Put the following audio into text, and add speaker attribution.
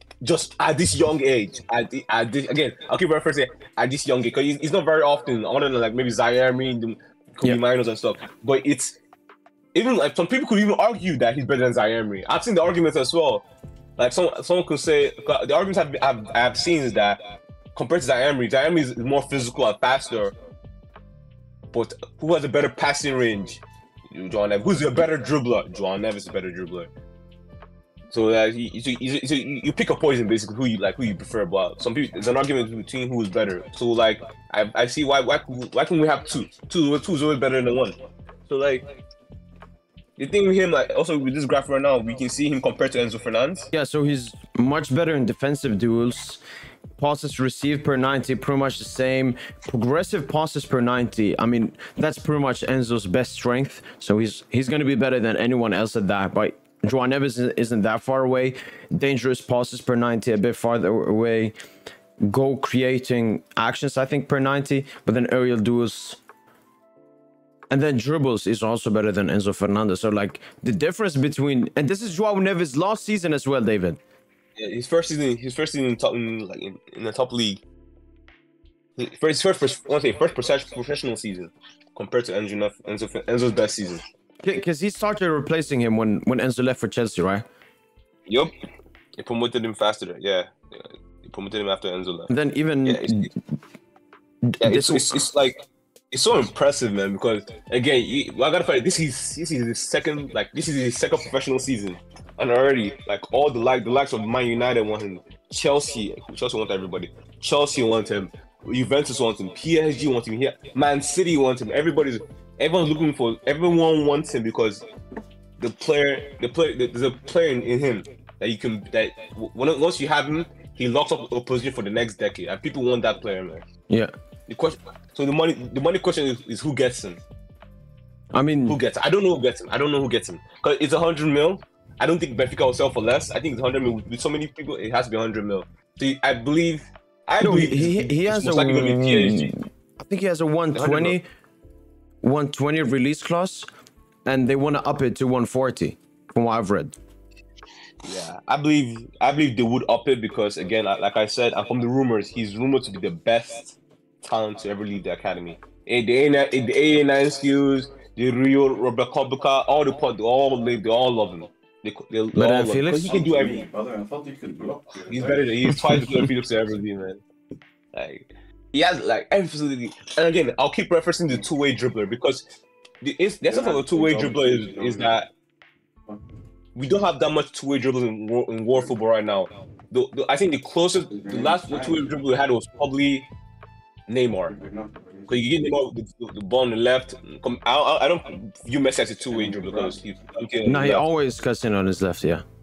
Speaker 1: just at this young age, at, the, at this again, I'll keep referencing at this young age because it's, it's, not very often. I want to know, like maybe Zaire, Kobe yeah. Miners and stuff, but it's even like some people could even argue that he's better than Zaire. I've seen the arguments as well. Like some someone could say the arguments I've, I've, I've seen is that compared to Zaire, Zaire is more physical and faster, but who has a better passing range? João Neves. Who's a better dribbler? João Neves is a better dribbler. So uh, you, you, you pick a poison basically who you like who you prefer. But some people there's an argument between who is better. So like I, I see why why why can we have two two two is always better than one. So like the thing with him like also with this graph right now we can see him compared to Enzo Fernandez.
Speaker 2: Yeah, so he's much better in defensive duels. Passes received per 90, pretty much the same. Progressive passes per 90. I mean, that's pretty much Enzo's best strength. So he's he's gonna be better than anyone else at that. But João Neves isn't that far away. Dangerous passes per 90, a bit farther away. Goal creating actions, I think, per 90. But then aerial duels. And then dribbles is also better than Enzo Fernandez. So, like, the difference between... And this is João Neves' last season as well, David.
Speaker 1: Yeah, his first season, his first season in, top, in, like, in, in the top league. His first, first, I want to say, first professional season compared to Enzo, Enzo, Enzo's best season.
Speaker 2: Because he started replacing him when, when Enzo left for Chelsea, right?
Speaker 1: Yup. He promoted him faster. Yeah. yeah. He promoted him after Enzo left.
Speaker 2: And then even.
Speaker 1: Yeah, it's, yeah, it's, it's, it's, like. It's so impressive, man. Because again, you, I gotta find this is this is his second like this is his second professional season, and already like all the like the likes of Man United want him, Chelsea, Chelsea want everybody, Chelsea want him, Juventus wants him, PSG wants him here, Man City wants him. Everybody's everyone's looking for everyone wants him because the player the player there's a player in, in him that you can that when, once you have him he locks up a position for the next decade and people want that player man.
Speaker 2: Yeah.
Speaker 1: The question so the money the money question is, is who gets him.
Speaker 2: I mean
Speaker 1: who gets him? i don't know who gets him. I don't know who gets him. Because it's a hundred mil. I don't think benfica will sell for less. I think it's 100 mil. With so many people it has to be 100 mil. So i believe i
Speaker 2: believe he, he, he has a, I think he has a 120 120 release clause, and they want to up it to 140, from what I've read.
Speaker 1: Yeah, I believe I believe they would up it because again, like like I said, and from the rumors, he's rumored to be the best talent to ever lead the academy. The A9, the A9 skills, the Rio, Robert Kubica, all the pod, they all they, they all love him. They, they, they
Speaker 2: But,
Speaker 1: all
Speaker 2: uh,
Speaker 1: love him.
Speaker 2: Felix?
Speaker 1: 'Cause he can do everything.
Speaker 3: Brother, I thought you could block.
Speaker 1: He's better than he's twice better than Felix to ever be, man. Like he has like facility. And again, I'll keep referencing the two-way dribbler because the, it's, the essence of a two-way dribbler is, is that we don't have that much two-way dribbles in war, in war football right now. The, the, I think the closest, the last two-way dribble we had was probably Neymar. Because you get Neymar with the, the ball on the left. I, I, I don't You Messi as a two-way dribbler because he's
Speaker 2: No, he always cuts in on his left, yeah.